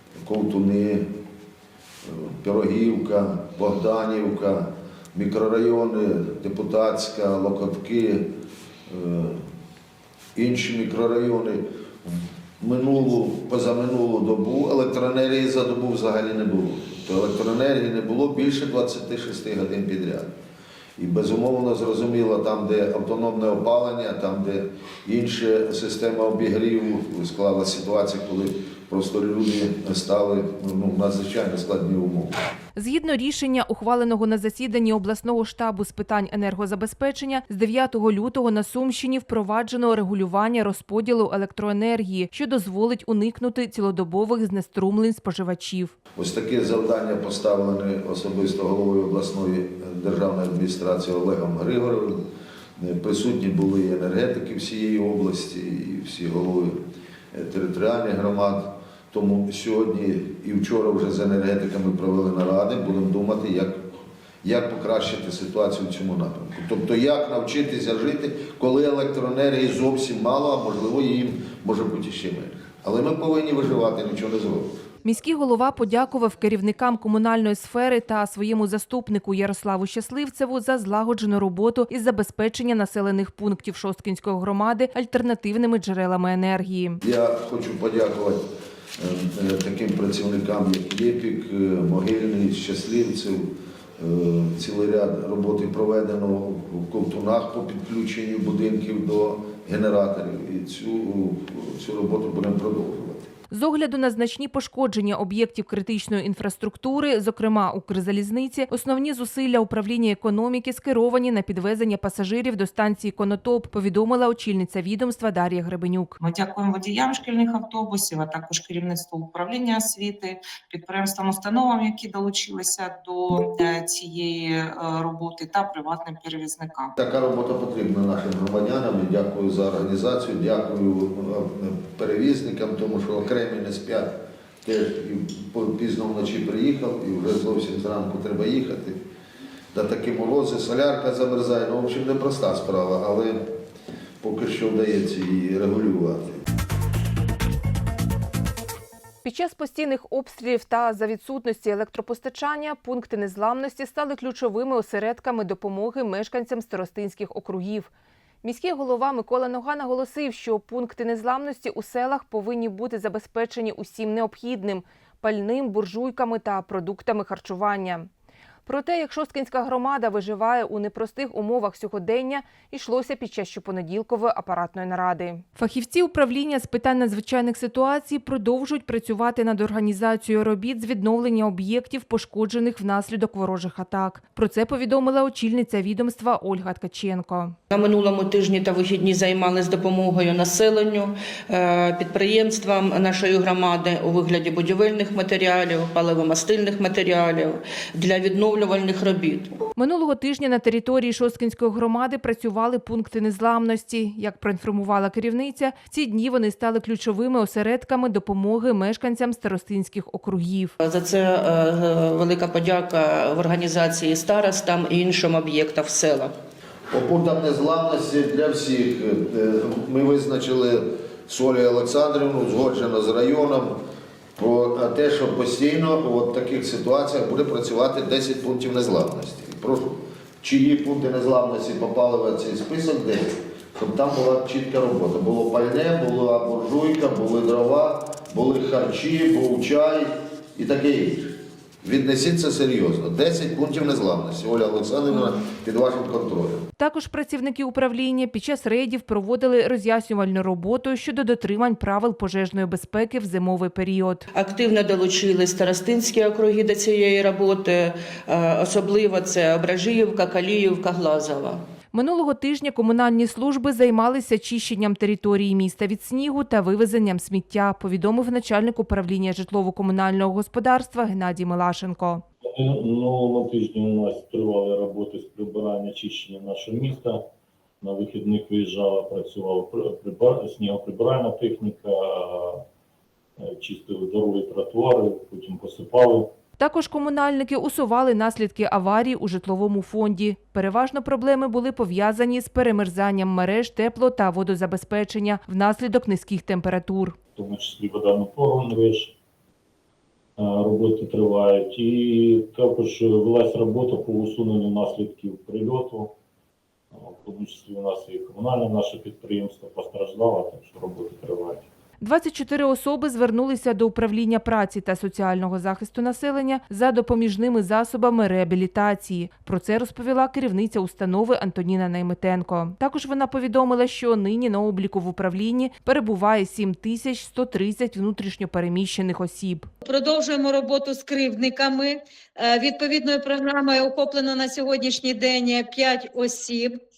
Ковтуни, Пирогівка, Богданівка, мікрорайони Депутатська, Локотки, е, інші мікрорайони минулу, позаминулу добу електроенергії за добу взагалі не було. То електроенергії не було більше 26 годин підряд. І безумовно зрозуміло, там, де автономне опалення, там, де інша система обігріву, склалася ситуація, коли просто люди стали ну, надзвичайно складні умови. Згідно рішення, ухваленого на засіданні обласного штабу з питань енергозабезпечення, з 9 лютого на Сумщині впроваджено регулювання розподілу електроенергії, що дозволить уникнути цілодобових знеструмлень споживачів. Ось таке завдання поставлене особисто головою обласної державної адміністрації Олегом Григоровим. Присутні були енергетики всієї області, і всі голови територіальних громад. Тому сьогодні і вчора вже з енергетиками провели наради, будемо думати, як, як покращити ситуацію в цьому напрямку. Тобто, як навчитися жити, коли електроенергії зовсім мало, а можливо їм може бути ще менше. Але ми повинні виживати, нічого не зробимо. Міський голова подякував керівникам комунальної сфери та своєму заступнику Ярославу Щасливцеву за злагоджену роботу із забезпечення населених пунктів Шосткінської громади альтернативними джерелами енергії. Я хочу подякувати таким працівникам, як Єпік, е, Могильний, Щасливцев. Е, Цілий ряд роботи проведено в Ковтунах по підключенню будинків до генераторів. І цю, цю роботу будемо продовжувати. З огляду на значні пошкодження об'єктів критичної інфраструктури, зокрема Укрзалізниці, основні зусилля управління економіки скеровані на підвезення пасажирів до станції Конотоп, повідомила очільниця відомства Дар'я Гребенюк. Ми дякуємо водіям шкільних автобусів, а також керівництву управління освіти, підприємствам, установам, які долучилися до е, цієї е, роботи, та приватним перевізникам. Така робота потрібна нашим громадянам. Дякую за організацію, дякую е, перевізникам, тому що окремі не сплять. Теж і пізно вночі приїхав і вже зовсім зранку треба їхати. Та такі морози, солярка замерзає. Ну, в общем, непроста справа, але поки що вдається її регулювати. Під час постійних обстрілів та за відсутності електропостачання пункти незламності стали ключовими осередками допомоги мешканцям старостинських округів. Міський голова Микола Нога наголосив, що пункти незламності у селах повинні бути забезпечені усім необхідним пальним, буржуйками та продуктами харчування. Про те, як Шосткинська громада виживає у непростих умовах сьогодення, йшлося під час щопонеділкової апаратної наради. Фахівці управління з питань надзвичайних ситуацій продовжують працювати над організацією робіт з відновлення об'єктів, пошкоджених внаслідок ворожих атак. Про це повідомила очільниця відомства Ольга Ткаченко. На минулому тижні та вихідні займалися допомогою населенню, е, підприємствам нашої громади у вигляді будівельних матеріалів, паливомастильних матеріалів для відновлювальних робіт. Минулого тижня на території Шосткинської громади працювали пункти незламності. Як проінформувала керівниця, в ці дні вони стали ключовими осередками допомоги мешканцям старостинських округів. За це е, велика подяка в організації старостам і іншим об'єктам в селах. По пунктам незламності для всіх е, ми визначили Олею Олександрівну, згоджено з районом, про те, що постійно в таких ситуаціях буде працювати 10 пунктів незламності. Прошу, чиї пункти незламності попали в цей список 10, щоб там була чітка робота. Було пальне, була буржуйка, були дрова, були харчі, був чай і таке інше. Віднесіть це серйозно. 10 пунктів незламності. Оля Олександрівна під вашим контролем. Також працівники управління під час рейдів проводили роз'яснювальну роботу щодо дотримань правил пожежної безпеки в зимовий період. Активно долучили старостинські округи до цієї роботи, е, особливо це Ображіївка, Каліївка, Глазова. Минулого тижня комунальні служби займалися чищенням території міста від снігу та вивезенням сміття, повідомив начальник управління житлово-комунального господарства Геннадій Милашенко. Минулого тижня у нас тривали роботи з прибирання чищення нашого міста. На вихідних виїжджала, працювала при- снігоприбиральна техніка, е, чистили дороги, тротуари, потім посипали. Також комунальники усували наслідки аварій у житловому фонді. Переважно проблеми були пов'язані з перемерзанням мереж тепло та водозабезпечення внаслідок низьких температур. в тому числі водонапору мереж. Роботи тривають. І також велась робота по усуненню наслідків прильоту. В тому числі у нас і комунальне наше підприємство постраждало, так що роботи тривають. 24 особи звернулися до управління праці та соціального захисту населення за допоміжними засобами реабілітації. Про це розповіла керівниця установи Антоніна Найметенко. Також вона повідомила, що нині на обліку в управлінні перебуває 7130 внутрішньопереміщених осіб. Продовжуємо роботу з кривдниками. Е, Відповідною програмою охоплено на сьогоднішній день 5 осіб.